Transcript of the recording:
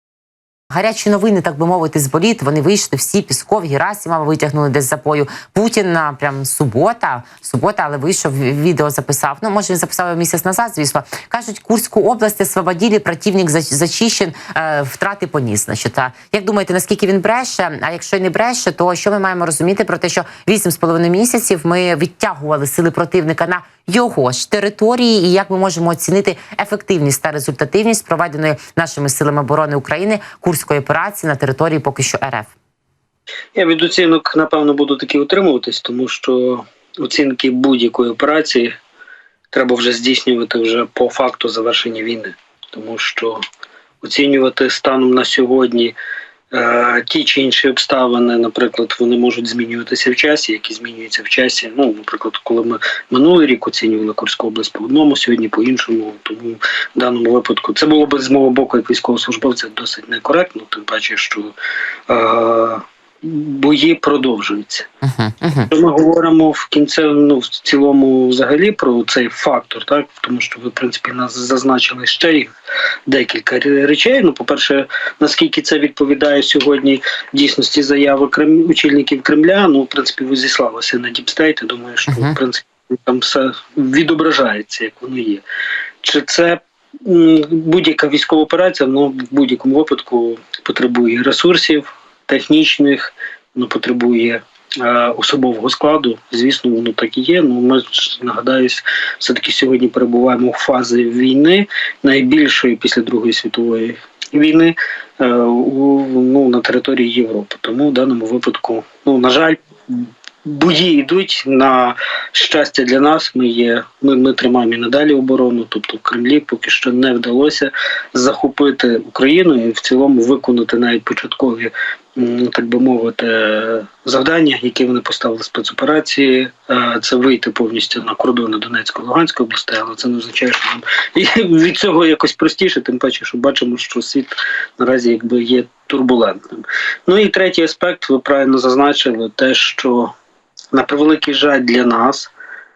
Гарячі новини, так би мовити, з боліт. Вони вийшли всі. Пісков, Герасимова витягнули десь запою. Путіна прям субота, субота, але вийшов відео, записав. Ну, може, він записав місяць назад, звісно. Кажуть, Курську область освободили, противник зач- зачищен, е, втрати поніс. Значить, а як думаєте, наскільки він бреше? А якщо й не бреше, то що ми маємо розуміти про те, що вісім з половиною місяців ми відтягували сили противника на його ж території, і як ми можемо оцінити ефективність та результативність проведеної нашими силами оборони України курської операції на території поки що РФ? Я від оцінок, напевно, буду таки утримуватись, тому що оцінки будь-якої операції треба вже здійснювати вже по факту завершення війни. Тому що оцінювати станом на сьогодні ті чи інші обставини, наприклад, вони можуть змінюватися в часі, які змінюються в часі. Ну, наприклад, коли ми минулий рік оцінювали Курську область по одному, сьогодні по іншому. Тому в даному випадку це було б з мого боку, як військовослужбовця, досить некоректно, тим паче, що е, бої продовжуються. Угу. Якщо ми говоримо в кінці, ну в цілому, взагалі про цей фактор, так тому що ви в принципі нас зазначили ще декілька речей. Ну, по-перше, наскільки це відповідає сьогодні дійсності заяви Крем... очільників Кремля, ну в принципі, ви зіслалися на діпстейт. Я думаю, що Мгм. в принципі там все відображається, як воно є. Чи це будь-яка військова операція, ну в будь-якому випадку потребує ресурсів технічних, воно потребує е, особового складу. Звісно, воно так і є. Ну ми нагадаюсь, все таки сьогодні перебуваємо в фазі війни, найбільшої після Другої світової війни е, ну, на території Європи. Тому в даному випадку, ну на жаль. Бої йдуть на щастя для нас. Ми є. Ми, ми тримаємо і надалі оборону. Тобто в Кремлі поки що не вдалося захопити Україну і в цілому виконати навіть початкові, так би мовити, завдання, які вони поставили спецоперації. Е, Це вийти повністю на кордони Донецької Луганської областей, але це не означає, що нам від цього якось простіше, тим паче, що бачимо, що світ наразі якби є турбулентним. Ну і третій аспект, ви правильно зазначили, те, що на превеликий жаль для нас,